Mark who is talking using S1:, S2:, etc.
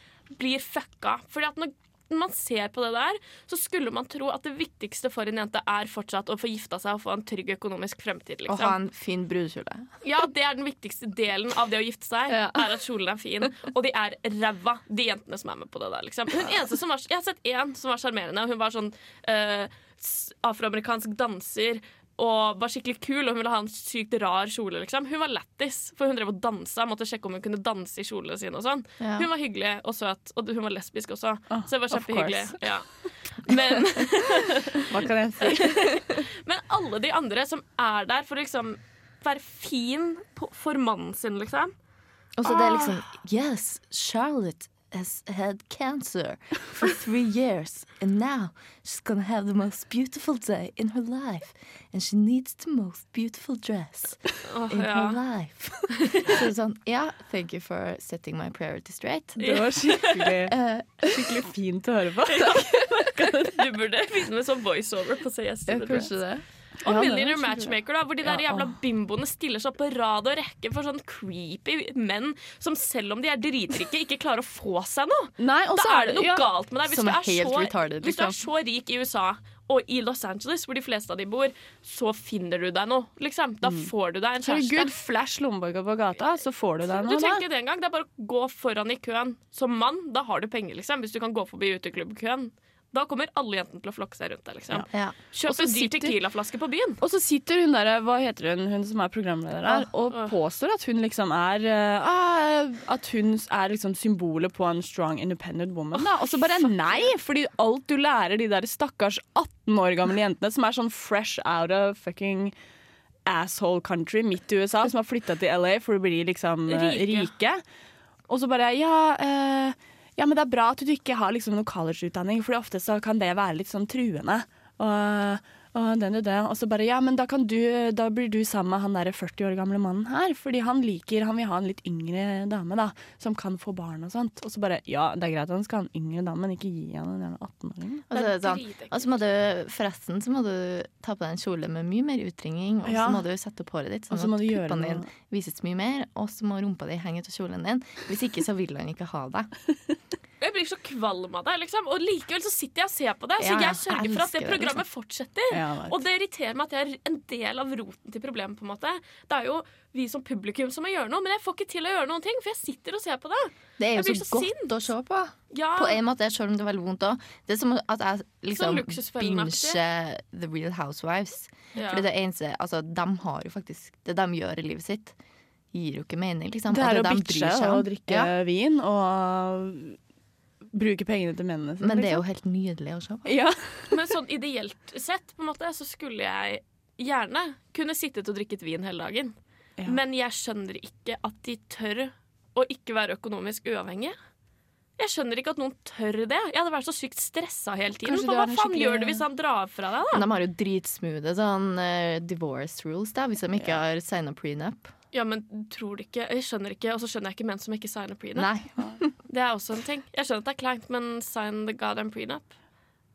S1: blir fucka. Fordi at når man ser på det der, så skulle man tro at det viktigste for en jente er fortsatt å få gifta seg og få en trygg økonomisk fremtid.
S2: Å ha
S1: Liksom.
S2: en fin brudekjole.
S1: Ja, det er den viktigste delen av det å gifte seg.
S2: Ja.
S1: Er at kjolen er fin, og de er ræva, de jentene som er med på det der. Liksom. Hun eneste som var, jeg har sett én som var sjarmerende. Hun var sånn øh, afroamerikansk danser. Og var skikkelig kul, og hun ville ha en sykt rar kjole. Liksom. Hun var lættis, for hun drev og dansa. Måtte sjekke om hun kunne danse i kjolene sine. og sånn
S2: Ja.
S1: Hun var hyggelig og søt, og hun var lesbisk også. så det var kjempehyggelig. Ja. Men,
S3: Hva kan jeg si?
S1: men alle de andre som er der for å liksom være fin på, for mannen sin, liksom.
S2: Og så det er liksom Yes, Charlotte has had cancer for three years, and now she's gonna have the most beautiful day in her life, and she needs the most beautiful dress
S1: oh,
S2: in
S1: ja.
S2: her life. så sånn Ja, thank you for setting my priority straight.
S3: Det var skikkelig,
S2: Eh,
S3: skikkelig fint å høre på.
S1: Du burde finne med sånn voiceover på Yes
S2: ja, kanskje det.
S1: Og
S3: Ja,
S1: Millionaire Matchmaker, da, hvor de der
S2: Ja,
S1: jævla bimboene stiller seg på rad og rekke for sånn creepy menn som selv om de er dritrike, ikke klarer å få seg noe.
S3: Nei,
S1: Da
S3: så
S1: er det noe
S3: ja.
S1: galt med deg. Hvis du,
S2: er
S1: er så,
S2: retarded,
S1: hvis du er
S2: liksom.
S1: så rik i USA og i Los Angeles, hvor de fleste av de bor, så finner du deg noe. Liksom. Da får du deg en kjæreste.
S3: Herregud, flash lommeboka på gata, så får du deg
S1: Du
S3: noe.
S1: trenger
S3: da.
S1: ikke det engang. Det er bare å gå foran i køen som mann. Da har du penger, liksom. Hvis du kan gå forbi uteklubbkøen. Da kommer alle jentene til å flokke seg rundt deg. Liksom.
S2: Ja.
S1: Kjøp en dyr
S3: sitter-
S1: Tequila-flaske på byen.
S3: Og så sitter hun der, hva heter hun, hun som er programleder her, og
S1: Åh.
S3: påstår at hun liksom er ah, At hun er liksom symbolet på en strong independent woman. Da. Og så bare nei, fordi alt du lærer de der stakkars 18 år gamle jentene som er sånn fresh out of fucking asshole country midt i USA, som har flytta til LA for å bli liksom eh,
S1: Rike.
S3: rike. Og så bare ja eh, ja, men det er bra at du ikke har liksom collegeutdanning, for ofte så kan det være litt sånn truende. Og, og, den og, det. og så bare ja, men da, kan du, da blir du sammen med han der 40 år gamle mannen her. Fordi han liker, han vil ha en litt yngre dame da, som kan få barn og sånt. Og så bare ja, det er greit at han skal ha en yngre dame, men ikke gi han en 18-åring.
S2: Og så, sånn, må du forresten så må du ta på deg en kjole med mye mer utringning, og så
S3: Ja.
S2: må du sette opp håret ditt sånn at puppene
S3: noe.
S2: dine vises mye mer, og så må rumpa di henge ut av kjolen din. Hvis ikke så vil han ikke ha deg.
S1: Jeg blir så kvalm av det, liksom. og likevel så sitter jeg og ser på det. Så
S2: Ja,
S1: jeg
S2: jeg
S1: sørger for at det
S2: programmet det, liksom.
S1: fortsetter.
S3: Ja,
S1: og det irriterer meg at jeg er en del av roten til problemet. på en måte Det er jo vi som publikum som må gjøre noe, men jeg får ikke til å gjøre noen ting, for jeg sitter og ser på det.
S2: Det er jo så,
S1: så
S2: godt
S1: sint.
S2: å se på.
S1: Ja,
S2: På en måte, selv om det er veldig vondt òg. Det er som at jeg liksom binger The Real Housewives.
S1: ja.
S2: Fordi det eneste Altså, de har jo faktisk Det de gjør i livet sitt, gir jo ikke mening, liksom.
S3: Det er å
S2: de
S3: bitche og drikke
S2: Ja,
S3: vin og bruke pengene til mennene sine.
S2: men det er jo
S3: liksom.
S2: helt nydelig å se på.
S3: ja.
S1: Men sånn ideelt sett på en måte, så skulle jeg gjerne kunne sittet og drikket vin hele dagen.
S3: Ja.
S1: Men jeg skjønner ikke at de tør å ikke være økonomisk uavhengige. Jeg skjønner ikke at noen tør det. Jeg hadde vært så sykt stressa hele tiden. For hva faen
S3: skikkelig-
S1: gjør du hvis han drar fra deg, da?
S2: Men de har jo dritsmoothe sånn uh, divorce rules, da, hvis de ikke har signa prenup.
S1: Ja, men tror du ikke Jeg skjønner ikke, Og så skjønner jeg ikke menn som ikke signer prenup.
S2: Nei.
S1: Det er også en ting. Jeg skjønner at det er kleint, men sign the goddamn prenup.